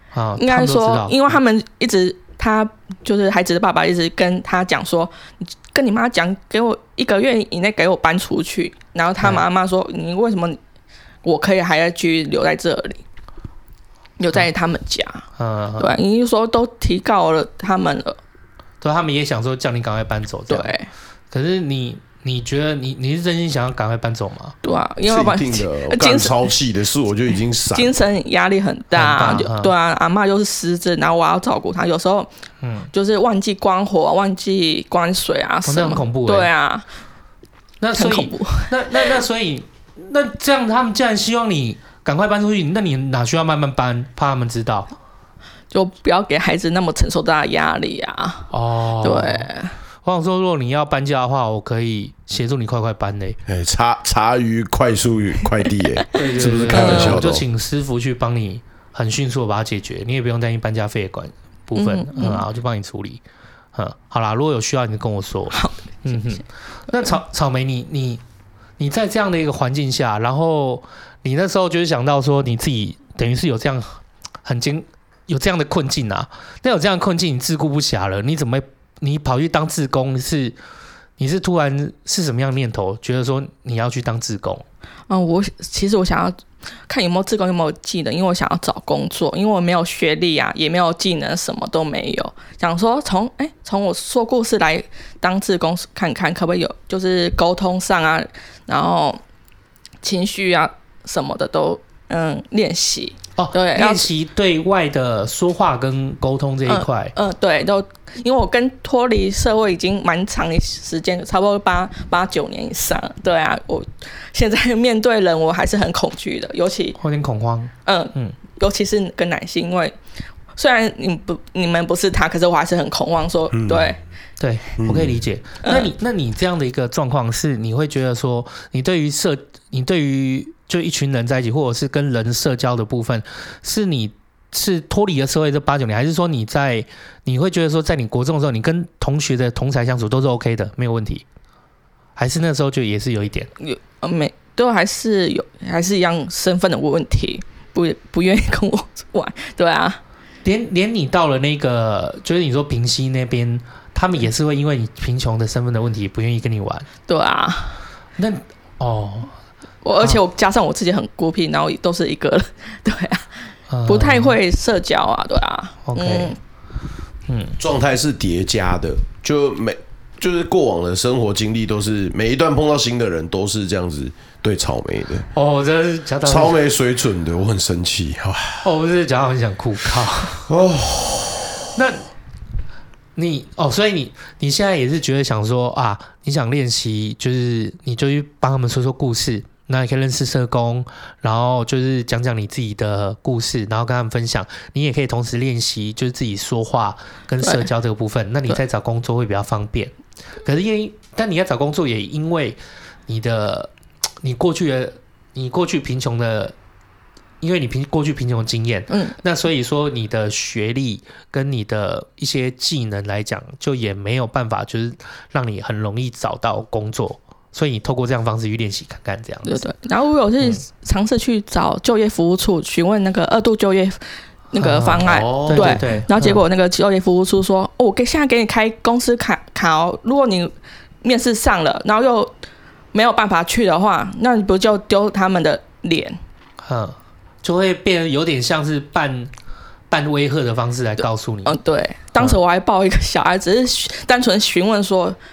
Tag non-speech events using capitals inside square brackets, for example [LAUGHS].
啊。应该他们都知说道，因为他们一直他就是孩子的爸爸一直跟他讲说，你跟你妈讲，给我一个月以内给我搬出去。然后他妈妈说，你为什么我可以还要继续留在这里，留在他们家？嗯，嗯嗯对，你就说都提告了他们了，对，他们也想说叫你赶快搬走，这对样。可是你你觉得你你是真心想要赶快搬走吗？对啊，因为不然是一定 [LAUGHS] 的，我精干神超气的事我就已经 [LAUGHS] 闪，精神压力很大，很大就嗯对啊，阿嬷又是失智，然后我要照顾她，有时候嗯，就是忘记关火、啊忘记关水啊什哦么，那很恐怖欸对啊，那很所恐以怖。那那那所以那这样，他们既然希望你赶快搬出去，那你哪需要慢慢搬？怕他们知道 [LAUGHS] 就不要给孩子那么承受大的压力啊。哦。对，，我想说，如果你要搬家的话，我可以协助你快快搬欸嘞、哎，茶茶余快速与快递 [LAUGHS] 耶，对是不是开玩笑的哦我就请师傅去帮你很迅速的把它解决，你也不用担心搬家费的管部分，嗯嗯，嗯啊我就帮你处理。嗯，好啦，如果有需要你就跟我说。好，嗯哼，那草草莓你，你你在这样的一个环境下，然后你那时候就是想到说你自己等于是有这样很经有这样的困境啊，那有这样的困境你自顾不暇了，你怎么会你跑去当志工是？你是突然是什么样的念头，觉得说你要去当志工？嗯，我其实我想要看有没有志工有没有技能，因为我想要找工作，因为我没有学历啊，也没有技能，什么都没有。想说从哎从我说故事来当志工看看，可不可以有就是沟通上啊，然后情绪啊什么的都嗯练习，哦，对要练习对外的说话跟沟通这一块，嗯，对，都因为我跟脱离社会已经蛮长的时间，差不多八八九年以上。对啊，我现在面对人，我还是很恐惧的，尤其有点恐慌。嗯嗯嗯，尤其是跟男性，因为虽然你不你们不是他，可是我还是很恐慌说，对，对，我可以理解。嗯那你那你这样的一个状况是，你会觉得说，你对于社，你对于就一群人在一起，或者是跟人社交的部分，是你是脱离了社会这八九年，还是说你在你会觉得说，在你国中的时候，你跟同学的同才相处都是 OK 的，没有问题？还是那时候就也是有一点呃，没都还是有还是一样身份的问题，不不愿意跟我玩。对啊，连连你到了那个，就是你说平西那边，他们也是会因为你贫穷的身份的问题，不愿意跟你玩。对啊，那哦，我而且我加上我自己很孤僻，然后都是一个人，对啊，呃不太。会社交啊，对啊。 OK，、状态是叠加的，就每就是过往的生活经历都是每一段碰到新的人都是这样子对草莓的，哦，我真的是讲到超没水准的，我很生气，好吧？哦，我真的讲到很想哭，靠！哦，那你哦，所以你你现在也是觉得想说啊，你想练习，就是你就去帮他们说说故事，那也可以认识社工，然后就是讲讲你自己的故事，然后跟他们分享。你也可以同时练习，就是自己说话跟社交这个部分。那你在找工作会比较方便。可是因为，但你要找工作也因为你的你过去的你过去贫穷的，因为你贫过去贫穷的经验，嗯，那所以说你的学历跟你的一些技能来讲，就也没有办法，就是让你很容易找到工作。所以你透过这样方式去练习看看，这样对子。对。嗯然后我有去尝试去找就业服务处询问那个二度就业那个方案，哦对呃对嗯对，然后结果那个就业服务处说，哦，我给现在给你开公司卡卡哦，如果你面试上了，然后又没有办法去的话，那你不就丢他们的脸？嗯，就会变得有点像是半半威吓的方式来告诉你。嗯，对。当时我还抱一个小孩，只是询单纯询问说。